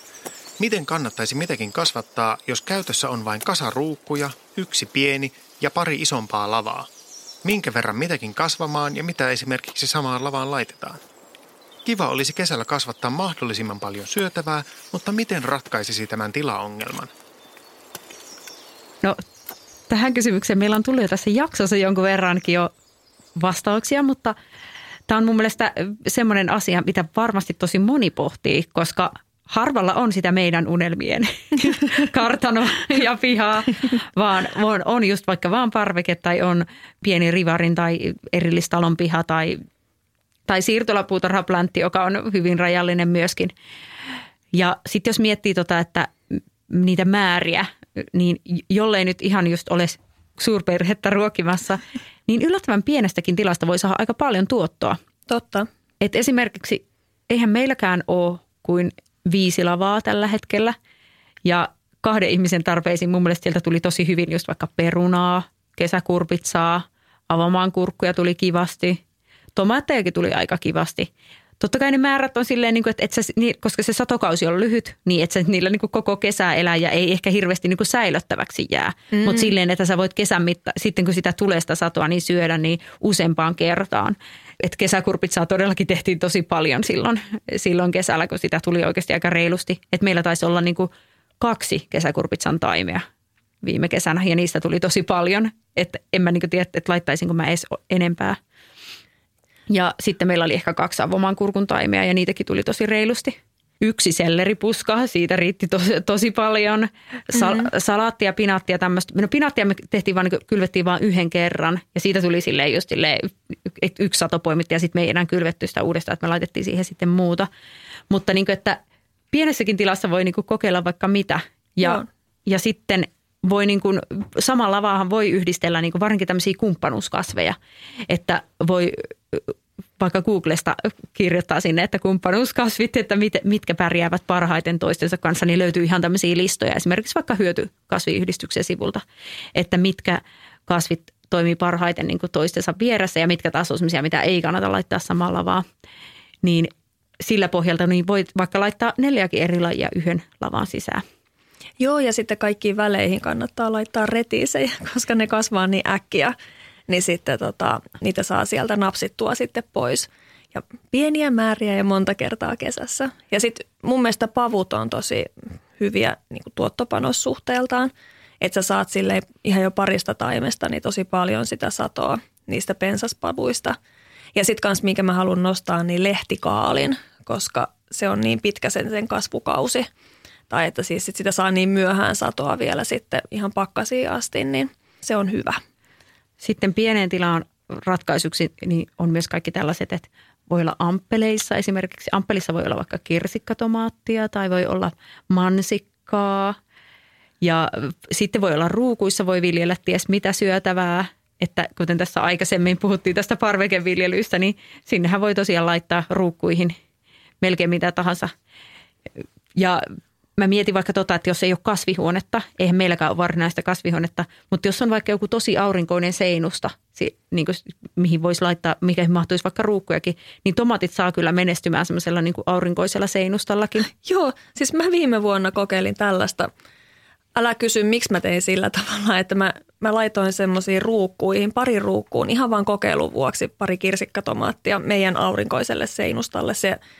Miten kannattaisi mitäkin kasvattaa, jos käytössä on vain kasa ruukkuja, yksi pieni ja pari isompaa lavaa? Minkä verran mitäkin kasvamaan ja mitä esimerkiksi samaan lavaan laitetaan? Kiva olisi kesällä kasvattaa mahdollisimman paljon syötävää, mutta miten ratkaisisi tämän tilaongelman? No, tähän kysymykseen meillä on tullut jo tässä jaksossa jonkun verrankin jo vastauksia, mutta tämä on mun mielestä semmoinen asia, mitä varmasti tosi moni pohtii, koska harvalla on sitä meidän unelmien kartano ja pihaa, vaan on, on just vaikka vaan parveke tai on pieni rivarin tai erillistalon piha tai tai siirtolapuutarhaplantti, joka on hyvin rajallinen myöskin. Ja sitten jos miettii tota, että niitä määriä, niin jollei nyt ihan just ole suurperhettä ruokimassa, niin yllättävän pienestäkin tilasta voi saada aika paljon tuottoa. Totta. Et esimerkiksi eihän meilläkään ole kuin viisi lavaa tällä hetkellä. Ja kahden ihmisen tarpeisiin mun mielestä sieltä tuli tosi hyvin just vaikka perunaa, kesäkurpitsaa, avomaan kurkkuja tuli kivasti, tomaattejakin tuli aika kivasti. Totta kai ne määrät on silleen, niin että, että sä, koska se satokausi on lyhyt, niin että sä niillä niin koko kesää elää ja ei ehkä hirveästi niin säilöttäväksi jää. Mm. Mutta silleen, että sä voit kesän mitta, sitten kun sitä tulee sitä satoa, niin syödä niin useampaan kertaan. Et kesäkurpitsaa todellakin tehtiin tosi paljon silloin, silloin kesällä, kun sitä tuli oikeasti aika reilusti. Et meillä taisi olla niin kaksi kesäkurpitsan taimea viime kesänä ja niistä tuli tosi paljon. Että en mä niin tiedä, että laittaisinko mä edes enempää – ja sitten meillä oli ehkä kaksi avomaan kurkun taimea ja niitäkin tuli tosi reilusti. Yksi selleripuska, siitä riitti tosi, tosi paljon. Sal, mm-hmm. Salaattia, pinaattia, tämmöistä. No pinaattia me tehtiin vaan, niin kylvettiin vain yhden kerran ja siitä tuli silleen just silleen, yksi sato poimittiin ja sitten me ei enää kylvetty sitä uudestaan, että me laitettiin siihen sitten muuta. Mutta niin kuin, että pienessäkin tilassa voi niin kuin kokeilla vaikka mitä. Ja, ja sitten voi niin kuin, samalla lavaahan voi yhdistellä niin kuin varsinkin tämmöisiä kumppanuuskasveja, että voi vaikka Googlesta kirjoittaa sinne, että kumppanuuskasvit, että mit, mitkä pärjäävät parhaiten toistensa kanssa, niin löytyy ihan tämmöisiä listoja esimerkiksi vaikka hyötykasviyhdistyksen sivulta, että mitkä kasvit toimii parhaiten niin kuin toistensa vieressä ja mitkä taas on sellaisia, mitä ei kannata laittaa samalla vaan. Niin sillä pohjalta niin voit vaikka laittaa neljäkin eri lajia yhden lavan sisään. Joo, ja sitten kaikkiin väleihin kannattaa laittaa retiisejä, koska ne kasvaa niin äkkiä, niin sitten tota, niitä saa sieltä napsittua sitten pois. Ja pieniä määriä ja monta kertaa kesässä. Ja sitten mun mielestä pavut on tosi hyviä niin tuottopanossuhteeltaan. Että sä saat sille ihan jo parista taimesta niin tosi paljon sitä satoa niistä pensaspavuista. Ja sitten kans, minkä mä haluan nostaa, niin lehtikaalin, koska se on niin pitkä sen, sen kasvukausi – tai että siis sit sitä saa niin myöhään satoa vielä sitten ihan pakkasiin asti, niin se on hyvä. Sitten pieneen tilaan ratkaisuksi niin on myös kaikki tällaiset, että voi olla amppeleissa esimerkiksi. Amppelissa voi olla vaikka kirsikkatomaattia tai voi olla mansikkaa. Ja sitten voi olla ruukuissa, voi viljellä ties mitä syötävää. Että kuten tässä aikaisemmin puhuttiin tästä parvekeviljelystä, niin sinnehän voi tosiaan laittaa ruukkuihin melkein mitä tahansa. Ja mä mietin vaikka tota, että jos ei ole kasvihuonetta, eihän meilläkään ole varsinaista kasvihuonetta, mutta jos on vaikka joku tosi aurinkoinen seinusta, niin kuin, mihin voisi laittaa, mikä mahtuisi vaikka ruukkujakin, niin tomatit saa kyllä menestymään semmoisella niin aurinkoisella seinustallakin. Joo, siis mä viime vuonna kokeilin tällaista. Älä kysy, miksi mä tein sillä tavalla, että mä, mä laitoin semmoisiin ruukkuihin, pari ruukkuun, ihan vaan kokeilun vuoksi, pari kirsikkatomaattia meidän aurinkoiselle seinustalle. Se